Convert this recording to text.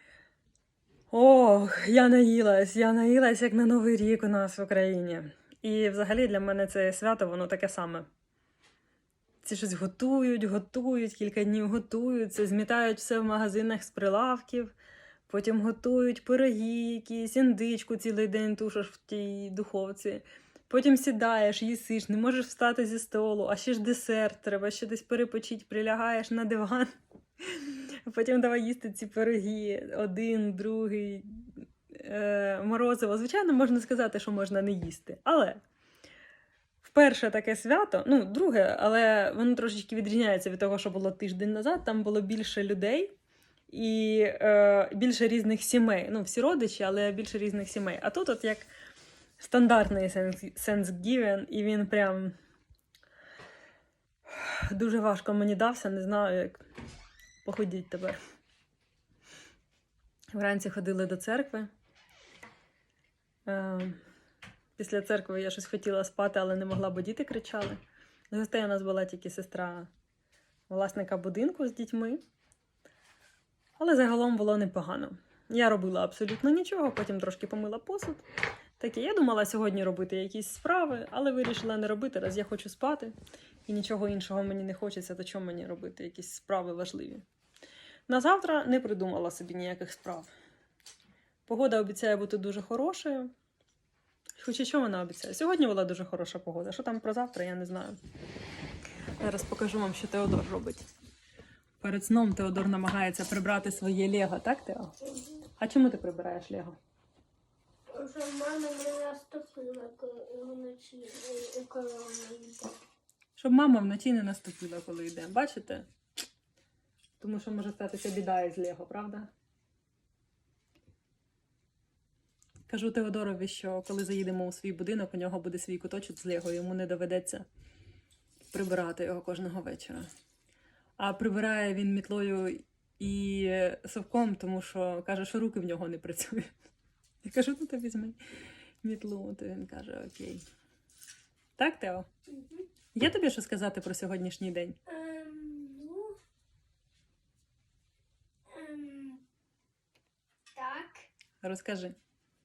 Ох, я наїлась, я наїлась як на Новий рік у нас в Україні. І взагалі для мене це свято, воно таке саме. Ці щось готують, готують, кілька днів готуються, змітають все в магазинах з прилавків, потім готують пироги, якісь індичку цілий день тушиш в тій духовці. Потім сідаєш, їсиш, не можеш встати зі столу, а ще ж десерт, треба ще десь перепочити, прилягаєш на диван. Потім давай їсти ці пироги, один, другий, е, морозиво. Звичайно, можна сказати, що можна не їсти. Але вперше таке свято, ну, друге, але воно трошечки відрізняється від того, що було тиждень назад. Там було більше людей і е, більше різних сімей. Ну, всі родичі, але більше різних сімей. А тут, от як стандартний Thanksgiving, і він прям дуже важко мені дався, не знаю, як похудіть тепер. Вранці ходили до церкви. Е, Після церкви я щось хотіла спати, але не могла, бо діти кричали. З гостей у нас була тільки сестра власника будинку з дітьми. Але загалом було непогано. Я робила абсолютно нічого, потім трошки помила посуд. Таке, я думала сьогодні робити якісь справи, але вирішила не робити, раз я хочу спати і нічого іншого мені не хочеться, то чому мені робити якісь справи важливі. На завтра не придумала собі ніяких справ. Погода обіцяє бути дуже хорошою. Хоча що вона обіцяє? Сьогодні була дуже хороша погода. Що там про завтра, я не знаю. Зараз покажу вам, що Теодор робить. Перед сном Теодор намагається прибрати своє Лего, так, Тео? А чому ти прибираєш Лего? Що мама мене наступила вночі, е, коли вона йде. Щоб мама вночі не наступила, коли йде. Бачите? Тому що може статися біда із Лего, правда? Кажу Теодорові, що коли заїдемо у свій будинок, у нього буде свій куточок з Лего, йому не доведеться прибирати його кожного вечора. А прибирає він мітлою і совком, тому що каже, що руки в нього не працюють. Я кажу, ну то візьми мітлу, то він каже, окей. Так, Тео? Є тобі що сказати про сьогоднішній день? Ем, ну, ем, так, Розкажи.